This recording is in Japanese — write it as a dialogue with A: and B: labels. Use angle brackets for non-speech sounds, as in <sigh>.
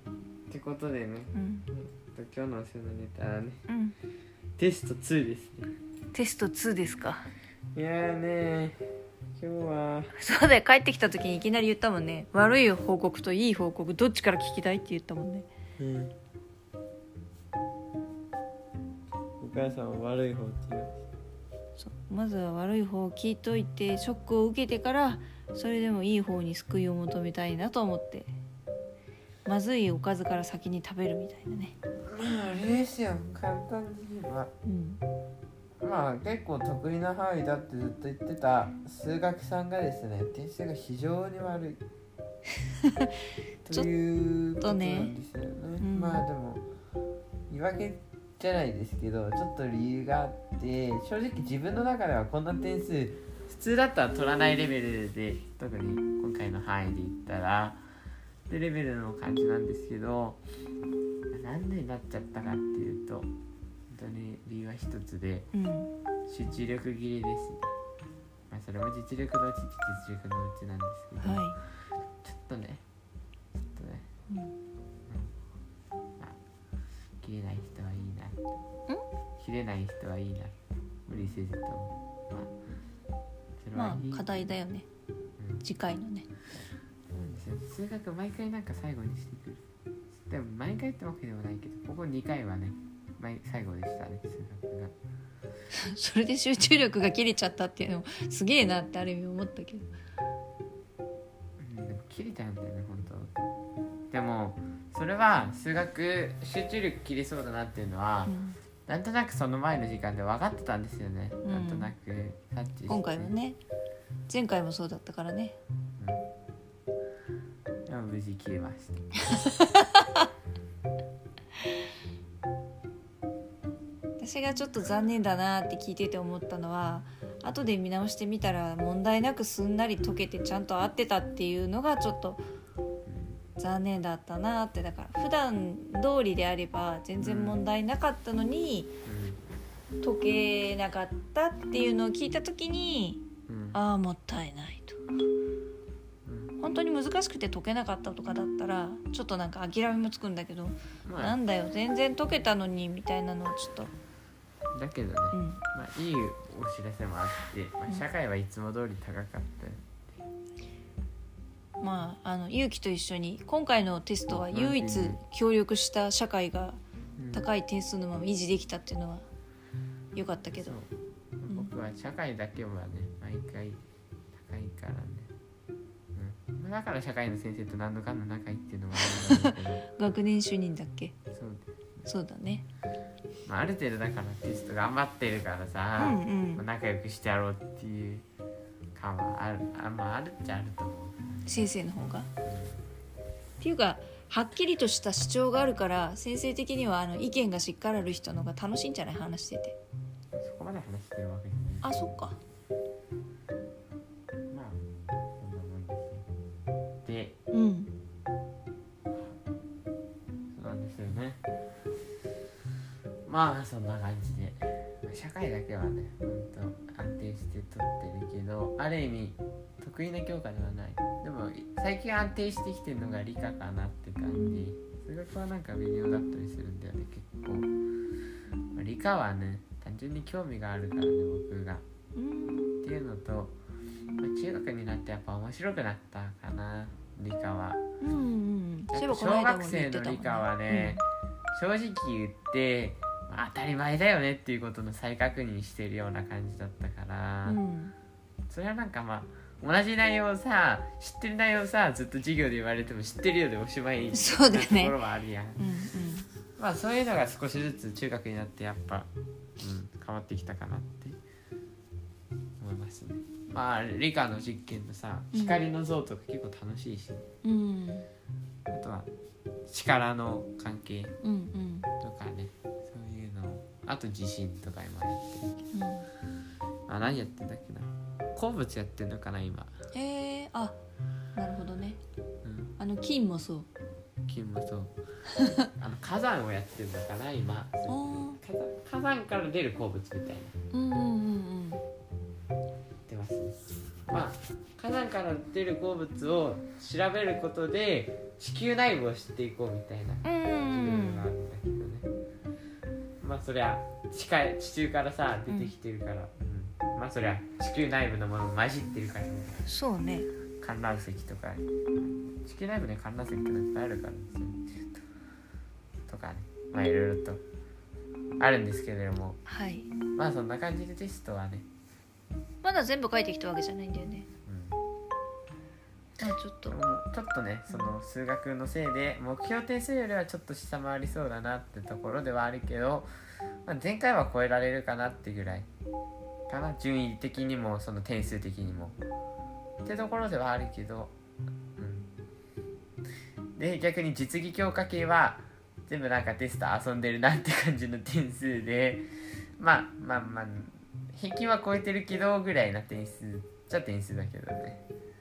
A: てことでね
B: うん、
A: 今日のお世話のネタはね
B: うん、
A: テスト2ですね
B: テスト2ですか。 <laughs>
A: いやーねー今日は
B: そうだよ、帰ってきた時にいきなり言ったもんね。悪い報告といい報告、どっちから聞きたいって言ったもんね。
A: うんお母さんは悪い方って言いま
B: そうまずは悪い方を聞いといて、ショックを受けてから、それでもいい方に救いを求めたいなと思って。まずいおかずから先に食べるみたいな
A: し
B: ね。
A: たまああれですよ簡単に言えば
B: うん、
A: まあ結構得意な範囲だってずっと言ってた数学さんがですね点数が非常に悪い
B: <laughs> ちょっとね
A: ということなんですよね、
B: うん
A: まあでも言い訳じゃないですけどちょっと理由があって正直自分の中ではこんな点数普通だったら取らないレベルで特に今回の範囲で言ったらでレベルの感じなんですけどなんでなっちゃったかっていうと本当に理由は一つで。
B: うん、
A: 集中力切れですね、まあ、それも実力のうち実力のうちなんですけど、
B: は
A: ちょっとねちょっとね
B: い。
A: 切れない人はいいな切れない人はいいな無理せずともまあそれ
B: ま
A: はいい、
B: あ、課題だよね。
A: うん
B: 次回のね。 <laughs>
A: そうなんですよ数学毎回なんか最後にしてくるでも毎回ってわけでもないけどここ2回はね毎最後でしたね数学が
B: それで集中力が切れちゃったっていうのも、すげえなってある意味思ったけど。
A: うんでも切れちゃうんだよね本当でもそれは数学集中力切れそうだなっていうのは、
B: うん
A: なんとなくその前の時間で分かってたんですよね、
B: ん
A: なんとなく察知して
B: 今回はね前回もそうだったからね
A: でも無事切れました
B: 私がちょっと残念だなって聞いてて思ったのは後で見直してみたら問題なくすんなり解けてちゃんと合ってたっていうのがちょっと残念だったなってだから普段通りであれば全然問題なかったのに解けなかったっていうのを聞いた時に
A: うんうん
B: ああもったいないと
A: うん
B: 本当に難しくて解けなかったとかだったらちょっとなんか諦めもつくんだけど
A: ま
B: な
A: あ
B: んだよ全然解けたのにみたいなのをちょっと
A: だけどね、
B: うん
A: まあ、いいお知らせもあって、ま
B: う
A: あ、
B: ん
A: 社会はいつも通り高かったよ、
B: まああの勇気と一緒に今回のテストは唯一協力した社会が
A: うん
B: 高い点数のまま維持できたっていうのは良かったけど
A: そう僕は社会だけはね毎回高いからね、うんまあ、だから社会の先生と何度かの仲いいっていうのもあるんだろう
B: 学年主任だっけ <laughs>
A: けどそうで
B: そうだね
A: まあ、ある程度だからテスト頑張ってるから
B: う
A: さ、
B: んう
A: まあ
B: ん
A: 仲良くしてやろうっていう感はあるあ,、まあ、あるっちゃあると思
B: 先生の方が。っていうかはっきりとした主張があるから先生的にはあの意見がしっかりある人の方が楽しいんじゃない話してて
A: うそこまで話してるわけじゃ
B: あそっか
A: ないまあそんなもんですよで
B: うん
A: そうなんですよねまあそんな感じでまあ社会だけはねほんと安定して取ってるけどある意味得意な教科ではないでもい最近安定してきてるのが理科かなって感じ数学はなんか微妙だったりするんだよね結構、まあ理科はね単純に興味があるからね僕が
B: うん
A: っていうのと、まあ中学になってやっぱ面白くなったかな理科は
B: うんうんそういえばこの
A: 小
B: 間
A: 学
B: も
A: 生
B: 言って
A: の
B: たも
A: 理
B: ん
A: 科はね、正直言って、まあ当たり前だよねっていうことの再確認してるような感じだったから、
B: うんうん
A: それはなんかまあ同じ内容をさ知ってる内容をさずっと授業で言われても知ってるようでおしまいな
B: そうだね
A: ところはあるやん、
B: うん
A: まあそういうのが少しずつ中学になってやっぱ、うん、変わってきたかなって思いますねまあ理科の実験のさ
B: うん
A: 光の像とか結構楽しいし、
B: うん
A: あとは力の関係
B: うんうん
A: とかねそういうのをあと地震とか今やってるけど
B: うん
A: あ何やってんだっけな鉱物やってんのかな今、
B: えー、あなるほどね
A: うん、
B: あの金もそう
A: 金もそう <laughs> あの火山をやってんのかな今
B: お
A: 火山火山から出る鉱物みたいなや
B: うんうんうん
A: ってますねまあ火山から出る鉱物を調べることで地球内部を知っていこうみたいな
B: うんう
A: っ
B: ん
A: て
B: う
A: いうのがある
B: ん
A: んだけどね、まあそりゃ地下地中からさ出てきてるから、うんまあそりゃ地球内部のものも混じってるからね
B: そうね
A: 観覧席とか地球内部には観覧席とかいっぱいあるからですよとかねまあいろいろとあるんですけれども
B: はい
A: まあそんな感じでテストはね、
B: まだ全部書いてきたわけじゃないんだよね
A: うん
B: まあちょっと
A: でもちょっとねその数学のせいで目標点数よりはちょっと下回りそうだなってところではあるけど、まあ、前回は超えられるかなってぐらいかな順位的にもその点数的にもってところではあるけど、うん、で逆に実技強化系は全部なんかテスト遊んでるなって感じの点数でまあまあまあ平均は超えてるけどぐらいな点数じゃ点数だけどね。